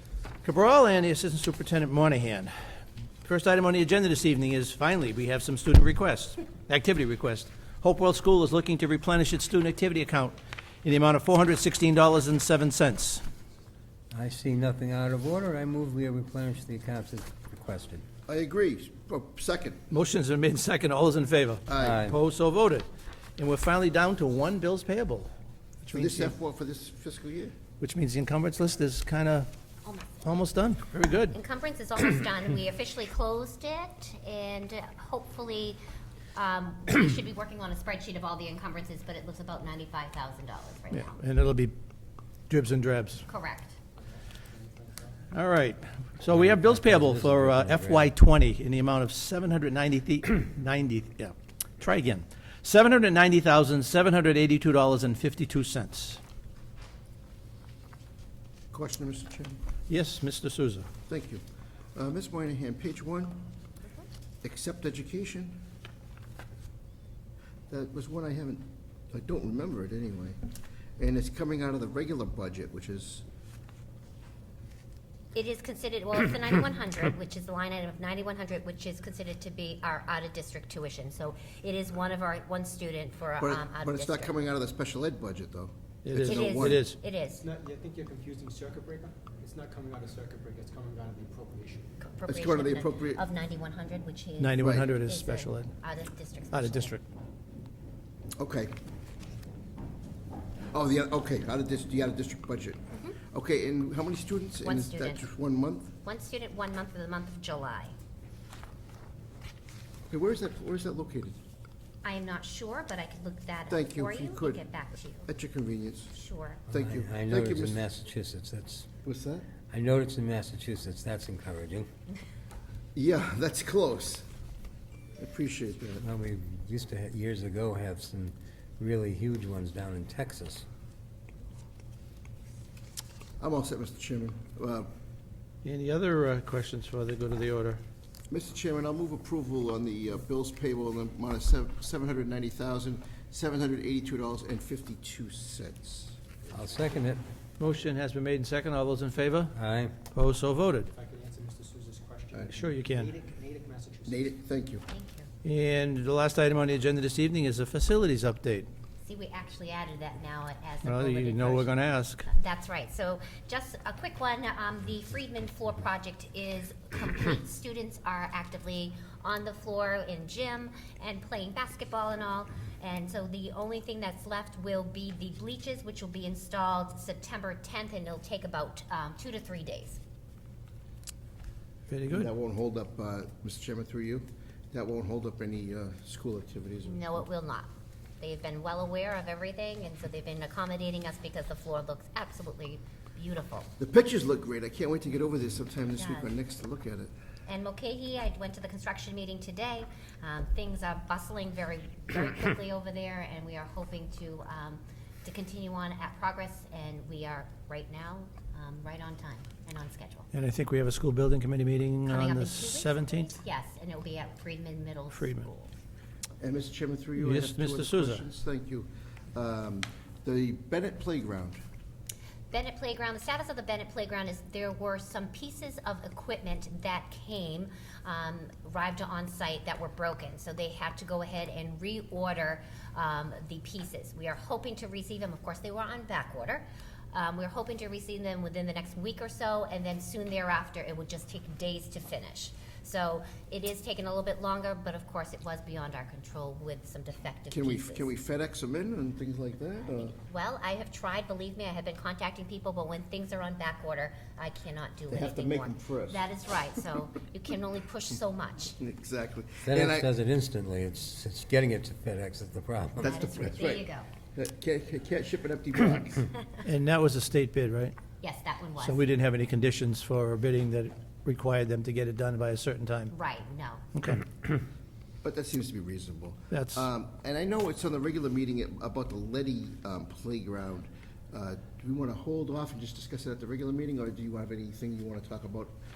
Cabral and the Assistant Superintendent Monahan. First item on the agenda this evening is, finally, we have some student requests, activity requests. Hopewell School is looking to replenish its student activity account in the amount of $416.07. I see nothing out of order. I move we replenish the accounts as requested. I agree. Oh, Second. Motion's been made and second. All those in favor? Aye. Opposed, so voted. And we're finally down to one bills payable, which For this means, the- F for this fiscal year. which means the encumbrance list is kind of Almost. almost done. Very good. Encumbrance is almost done. We officially closed it, and hopefully, um, we should be working on a spreadsheet of all the encumbrances, but it looks about ninety-five thousand dollars right Yeah, now. and it'll be dribs and drabs. Correct. All right. So we have bills payable for uh, FY '20 in the amount of 790, 90, yeah, try again. $790,782.52. Question, Mr. Chairman? Yes, Mr. Souza. Thank you. Uh, Ms. Moynihan, page one, accept education. That was one I haven't, I don't remember it anyway. And it's coming out of the regular budget, which is, It is considered, well, it's the ninety-one hundred, which is the line item of ninety-one hundred, which is considered to be our out-of-district tuition. So it is one of our, one student for, but, um, it- out but of it's not district. coming out of the special ed budget, though. It is. It's It no is. one. It is. It is. It's not, I think you're confusing circuit breaker. It's not coming out of circuit breaker, it's coming out of the appropriation. It's going to the appropriate- Of ninety-one hundred, which is. 9100 is is a special ed, out Out-of-district. special of ed. district. Okay. Oh, the, okay, out of this, the out of district budget. Okay, and how many students? Mm-hmm. One And is that student. just one month? One student, one month of the month of July. Okay, where is that, where is that located? I am not sure, but I could look that up for you. Thank you, if you and could. get back to you. At your convenience. Sure. Thank you. I- I Thank know you, it's in Mr. Massachusetts. That's, What's that? I know it's in Massachusetts. That's encouraging. Yeah, that's close. I Appreciate that. Well, we used to, ha- years ago, have some really huge ones down in Texas. I'm all set, Mr. Chairman. Uh, Any other uh, questions before they go to the order? Mr. Chairman, I'll move approval on the uh, bills payable in the amount of sev- $790,782.52. I'll second it. Motion has been made and second. All those in favor? Aye. Opposed, so voted. If I could answer Mr. Souza's question. Sure you can. Natick, Natick, Massachusetts. Nate, thank you. Thank you. And the last item on the agenda this evening is a facilities update. See, we actually added that now as a Well, you bulleted know we're version. going to ask. That's right. So just a quick one, um, the Friedman floor project is complete. Students are actively on the floor in gym and playing basketball and all. And so the only thing that's left will be the bleachers, which will be installed September tenth, and it'll take about, um, two to three days. Very good. That won't hold up, uh, Mr. Chairman, through you, that won't hold up any uh, school activities. No, it will not. They've been well aware of everything, and so they've been accommodating us because the floor looks absolutely beautiful. The pictures look great. I can't wait to get over there sometime this week or Yes. next to look at it. And Mokahee, I went to the construction meeting today. Um, Things are bustling very, very quickly over there, and we are hoping to, um, to continue on at progress, and we are right now, um, right on time and on schedule. And I think we have a school building committee meeting Coming on up the in two weeks? 17th. Yes, and it will be at Friedman Middle Friedman. School. And Mr. Chairman, through you, I Yes, have two Mr. other Souza. questions. Thank you. Um, The Bennett Playground, Bennett Playground, the status of the Bennett Playground is there were some pieces of equipment that came, um, arrived on site that were broken. So they had to go ahead and reorder, um, the pieces. We are hoping to receive them, of course, they were on back order. Um, we're hoping to receive them within the next week or so, and then soon thereafter, it would just take days to finish. So it is taking a little bit longer, but of course, it was beyond our control with some defective can we, pieces. can we FedEx them in and things like that? or- Well, I have tried, believe me, I have been contacting people, but when things are on back order, I cannot do They anything more. have to make 'em first. That is right, so you can only push so much. Exactly. And I- FedEx does it instantly. It's, it's getting it to FedEx that's the problem. That's That the, is- that's There right. you go. Uh, Can't, can't- can't ship an empty box. And that was a state bid, right? Yes, that one So we was. didn't have any conditions for bidding that required them to get it done by a certain time. Right, no. Okay. But that seems to be reasonable. That's- Um, And I know it's on the regular meeting at- about the Letty um, Playground. Uh, Do we want to hold off and just discuss it at the regular meeting, or do you have anything you want to talk about